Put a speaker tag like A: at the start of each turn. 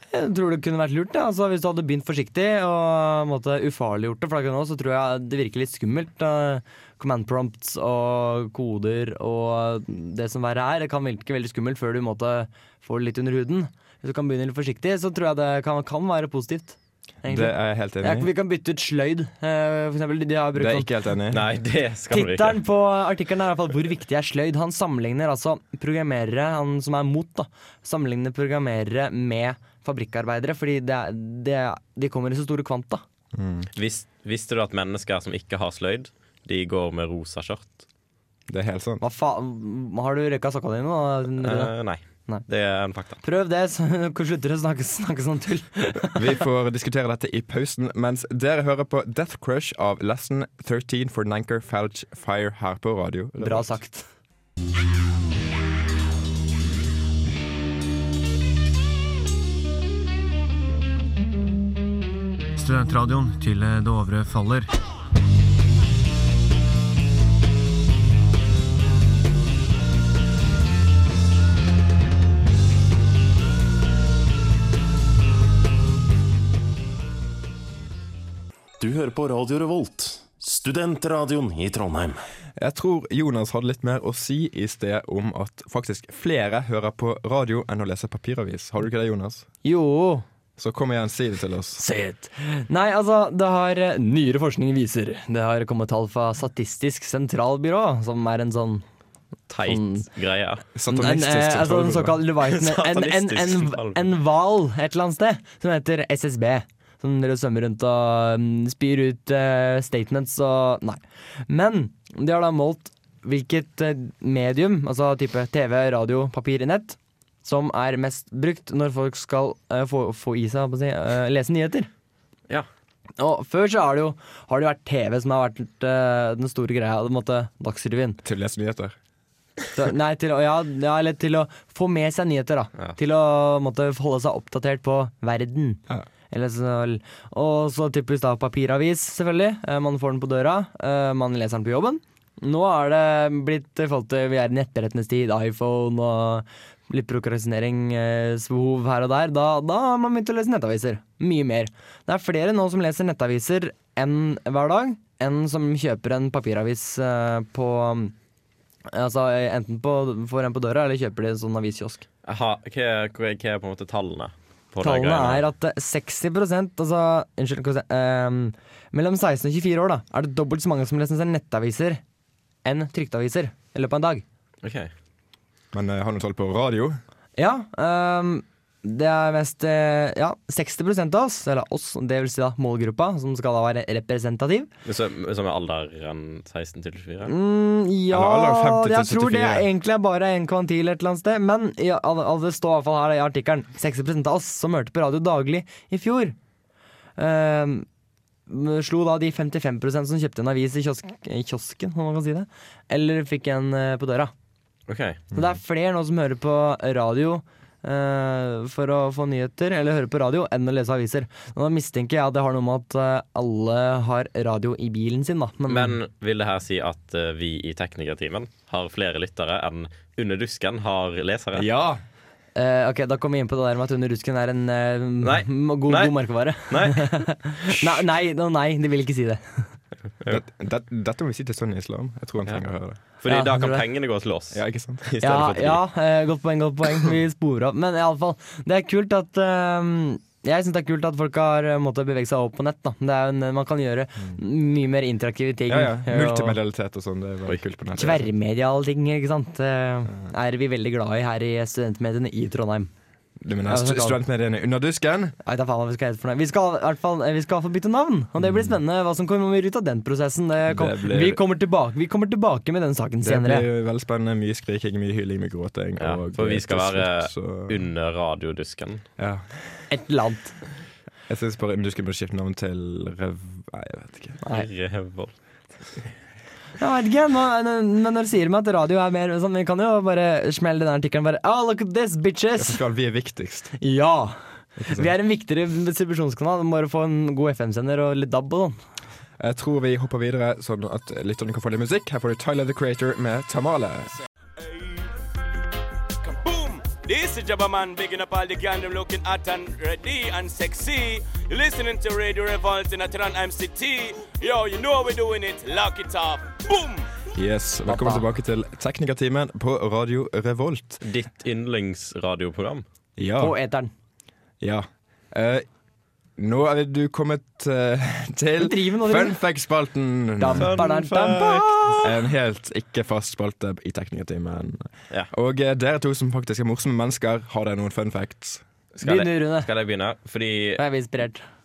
A: Jeg tror det kunne vært lurt ja. altså, hvis du hadde begynt forsiktig og måtte, ufarliggjort det. For akkurat nå så tror jeg det virker litt skummelt. da. command prompts og koder og det som verre er. Det kan virke veldig skummelt før du måtte få det litt under huden. Hvis du kan begynne litt forsiktig, så tror jeg det kan, kan være positivt. egentlig.
B: Det er jeg helt
A: Ja,
B: enig i.
A: vi kan bytte ut sløyd, eh, for eksempel. De har
B: Det er
A: brukt
B: jeg
A: sånn.
B: ikke helt enig i.
C: Nei, det skal du ikke.
A: Tittelen på artikkelen er i hvert fall 'Hvor viktig er sløyd?' Han sammenligner altså programmerere, han som er mot, da, sammenligner programmerere med fabrikkarbeidere, fordi det, er- det, er- de kommer i så store kvanta.
C: Vis, visste du at mennesker som ikke har sløyd, de går med rosa skjørt?
B: Det er helt sant.
A: Hva faen Har du røyka sokka dine nå? Rune?
C: Eh, nei.
A: Nei.
C: Det er en fakta.
A: Prøv det, så slutter du å snakke, snakke sånn tull.
B: Vi får diskutere dette i pausen, mens dere hører på Death Crush av Lesson 13 for Nanker Falch Fire her på radio.
A: Bra sagt.
D: Studentradioen til Dovre faller.
E: Du hører på Radio Revolt, Studentradioen i Trondheim.
B: Jeg tror Jonas hadde litt mer å si i sted om at faktisk flere hører på radio enn å lese papiravis. Har du ikke det, Jonas?
A: Jo,
B: Så kom igjen, si det til oss.
A: Say it. Nei, altså, det har eh, nyere forskning viser. Det har kommet tall fra Statistisk sentralbyrå, som er en sånn
C: Teit
A: Sånn-
C: greie.
A: en,
B: Satanistisk
A: eh, altså, en
B: sentralbyrå.
A: såkalt Leviathan en, en, en,
C: Satanistisk
A: en hval et eller annet sted, som heter SSB. Som dere svømmer rundt og mm, spyr ut eh, statements og Nei. Men de har da målt hvilket eh, medium, altså type TV, radio, papir, nett, som er mest brukt når folk skal eh, få, få i seg, holdt på å si, eh, lese nyheter.
C: Ja.
A: Og før så har det jo, har det jo vært TV som har vært eh, den store greia. på en måte Dagsrevyen.
B: Til å lese nyheter.
A: Så, nei, til, å- ja, ja, eller til å få med seg nyheter, da.
C: Ja.
A: Til å måtte holde seg oppdatert på verden.
B: Ja.
A: Eller så, og så typisk da papiravis, selvfølgelig. Eh, Man får den på døra, eh, man leser den på jobben. Nå er det blitt i forhold til vi er i nettbrettens tid, iPhone og litt prokrastineringsbehov her og der. Da, da har man begynt å lese nettaviser. Mye mer. Det er flere nå som leser nettaviser enn hver dag, enn som kjøper en papiravis eh, på Altså Enten på, får en på døra, eller kjøper de en sånn aviskiosk.
C: Aha, hva, er- hva er hva er på en måte tallene? På
A: Tallene er at eh, 60 altså, Unnskyld, hva sa jeg, ehm, mellom 16 og 24 år da er det dobbelt så mange som leser seg nettaviser enn trykte aviser i løpet av en dag.
B: Men eh, har du tall på radio?
A: Ja, ehm, det er mest eh, Ja, 60 av oss, eller oss, det vil si da målgruppa, som skal da være representativ.
C: Som, som er alderen 16 til 24?
A: Mm, ja,
B: Eller alder 50 til
A: jeg tror det
B: 74.
A: egentlig er bare en kvantil et eller annet sted. Men ja, al- al- det står i hvert fall her i artikkelen 60 av oss som hørte på radio daglig i fjor, ehm, slo da de 55 som kjøpte en avis i, kiosk, i kiosken, om man kan si det, eller fikk en eh, på døra.
C: OK.
A: Så det
B: Mm.
A: er flere nå som hører på radio eh, for å få nyheter, eller høre på radio, enn å lese aviser. Nå mistenker jeg at det har noe med at eh, alle har radio i bilen sin, da. Men,
C: Men vil det her si at eh, vi i teknikertimen har flere lyttere enn Under dusken har lesere?
B: Ja!
A: Eh, ok, Da kommer vi inn på det der med at Under rusken er en eh,
C: Nei.
A: m- god,
C: Nei.
A: god merkevare.
C: Nei?
A: Nei, nei, no, nei, de vil ikke si det.
B: Det, det, dette må vi si til Sonny Islam. Jeg tror han trenger å høre det.
C: Fordi
A: Ja,
C: da
A: tror
C: kan
A: det.
C: pengene gå til oss.
B: Ja, ikke sant?
C: I stedet
A: Ja,
C: for til
A: ja eh, Godt poeng, godt poeng. Vi sporer opp. Men iallfall, det er kult at eh, Jeg syns det er kult at folk har eh, måttet bevege seg over på nett. da Det er jo en, Man kan gjøre
C: Mm.
A: mye mer interaktive ting. eh,
B: Ja, ja.
A: og
B: Multimedialitet og sånn. Det er
C: Oi.
B: veldig kult på nettet. Eh,
A: Tverrmediale ting, ikke sant. Det er vi veldig glad i her i studentmediene i Trondheim.
B: Du mener
A: Ja, det er
B: stu-
A: sant.
B: studentmediene under dusken?
A: Nei, da faen hva vi skal hete for noe. Vi skal i hvert fall, eh, vi skal i hvert fall bytte navn, og det blir spennende hva som kommer ut av den prosessen. Det kom,
B: Det blir-
A: vi, kommer tilbake, vi kommer tilbake med den saken
B: Det
A: senere.
B: blir veldig spennende. Mye skriking, mye hyling, mye gråting.
C: Ja,
B: og eh,
C: for vi skal
B: til
C: være
B: slutt, så-
C: Under radiodusken.
B: ja.
A: Et eller annet.
B: Jeg syns bare Under dusken burde skifte navn til Rev... Nei, jeg vet ikke.
A: Nei.
C: Revolt.
A: Jeg vet ikke, nå- nå- Men når du sier meg at radio er mer sånn, vi kan jo bare smelle den artikkelen bare Oh, look at this, bitches!
B: Skal vi er viktigst?
A: Ja!
B: Ikke sant?
A: Vi er en viktigere distribusjonskanal. Bare få en god FM-sender og litt DAB og sånn.
B: Jeg tror vi hopper videre, sånn at lytterne kan få litt musikk. Her får du Tyler the Creator med Tamale.
F: Boom! This is Jabba Man bigging up all the gang, them looking hot and ready and sexy. You're listening to Radio Revolt in Atran MCT. Yo, you know how we're doing it. Lock it up. Boom!
B: Yes, Velkommen tilbake til Teknikertimen på Radio Revolt.
C: Ditt yndlingsradioprogram.
B: Ja.
A: Og eteren.
B: ja. Eh, nå er du kommet eh, til
A: Driver nå,
B: Fun
A: driver.
B: fact-spalten.
A: Dam, ba, dam, dam, ba.
B: En helt ikke fast spalte i Teknikertimen.
C: Ja.
B: Og eh, dere to som faktisk er morsomme mennesker, har dere noen fun facts?
C: Skal
A: Begynn,
C: jeg,
A: Rune.
C: skal jeg begynne? Fordi
A: Da er vi inspirert.